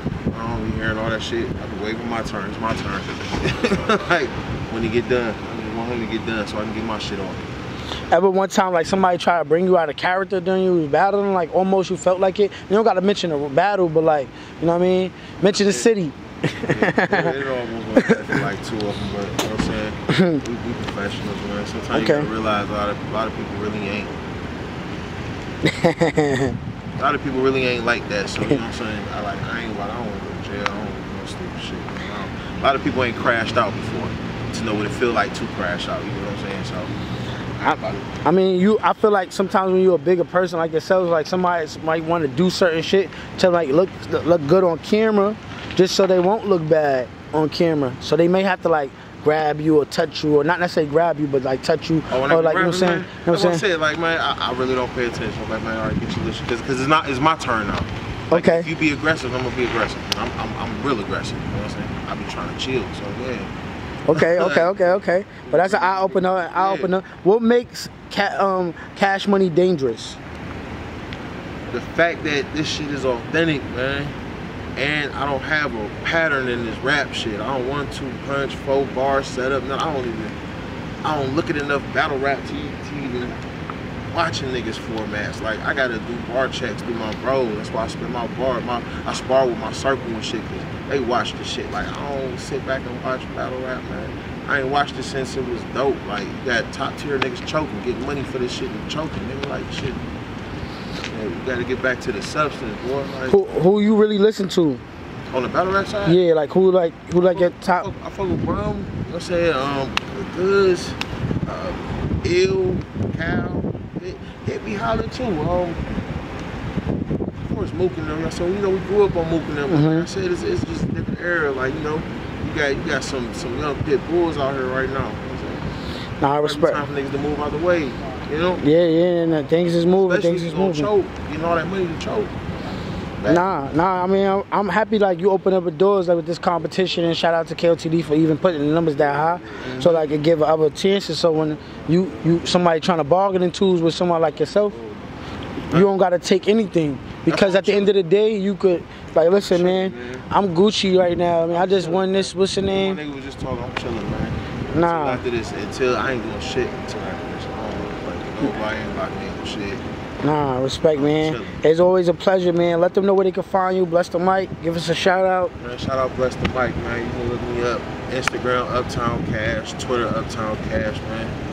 I don't be hearing all that shit. I'd be waiting for my turn. It's my turn. like, when he get done, I just want him to get done so I can get my shit on. Ever one time like somebody try to bring you out of character during you was battling, like almost you felt like it. You don't gotta mention the battle, but like, you know what I mean? Mention the city. Yeah, it almost like for like two of them, but you know what I'm saying? we, we professionals, man. Sometimes Okay. you realize a lot of a lot of people really ain't. A lot of people really ain't like that, so you know what I'm saying? I like I ain't I don't want to go to jail. I don't want do no stupid shit. A lot of people ain't crashed out before to know what it feel like to crash out. You know what I'm saying? So I, I mean, you. I feel like sometimes when you're a bigger person like yourself, like somebody might want to do certain shit to like look look good on camera, just so they won't look bad on camera. So they may have to like grab you or touch you, or not necessarily grab you, but like touch you, Oh, or like you know what I'm saying. rapping, You know man, what I'm saying? Like, man, I, I really don't pay attention. I'm like, man, all right, get your listen, because it's not, it's my turn now. Like, Okay. If you be aggressive, I'm gonna be aggressive. I'm, I'm, I'm real aggressive. You know what I'm saying? I be trying to chill. So yeah. Okay, okay, okay, okay. But that's an eye opener. Eye Yeah. opener. What makes ca- um, Kash Money dangerous? the fact that this shit is authentic, man, and I don't have a pattern in this rap shit. I don't want to punch, four bars, set up. No, I don't even. I don't look at enough battle rap to, to even watching niggas formats. Like I gotta do bar checks, do my bro. That's why I spend my bar. My I spar with my circle and shit, cause they watch the shit. Like I don't sit back and watch battle rap, man. I ain't watched it since it was dope. Like you got top tier niggas choking, getting money for this shit and choking. Nigga, like shit. We gotta get back to the substance, boy. Like, Who who you really listen to? on the battle rap side, Yeah, like who like who like your top? I fuck with Brum. You know what I'm saying? Um, the Goodz, uh, Ill, Cal. It, it be hollering too. Um, of course, Mook and them. So you know, we grew up on Mook and them. but Like I Mhm. said, it's, it's just a different era. Like you know, you got you got some some young pit bulls out here right now. You know? Nah, I respect. time for niggas to move out the way. You know. Yeah, yeah, and uh, things is moving. Especially Things is moving. choke, getting all that money to choke. Nah, nah. I mean, I'm, I'm happy like you open up the doors like with this competition, and shout out to KOTD for even putting the numbers that high, so like it give other chances. So when you you somebody trying to bargain in tools with someone like yourself, you don't gotta take anything because at the end of the day, you could like listen, man. man. I'm Gucci right now. I mean, I just won this. What's your name? nigga was just talking. I'm chilling, man. Until Nah. after this, until I ain't doing shit until after this. I don't want to play with nobody. Ain't locking in shit. Nah, respect, man. It's always a pleasure, man. Let them know where they can find you. Bless the mic. Give us a shout out. Man, shout out Bless the Mic, man. You can look me up. Instagram, Uptown Cash. Twitter, Uptown Cash, man.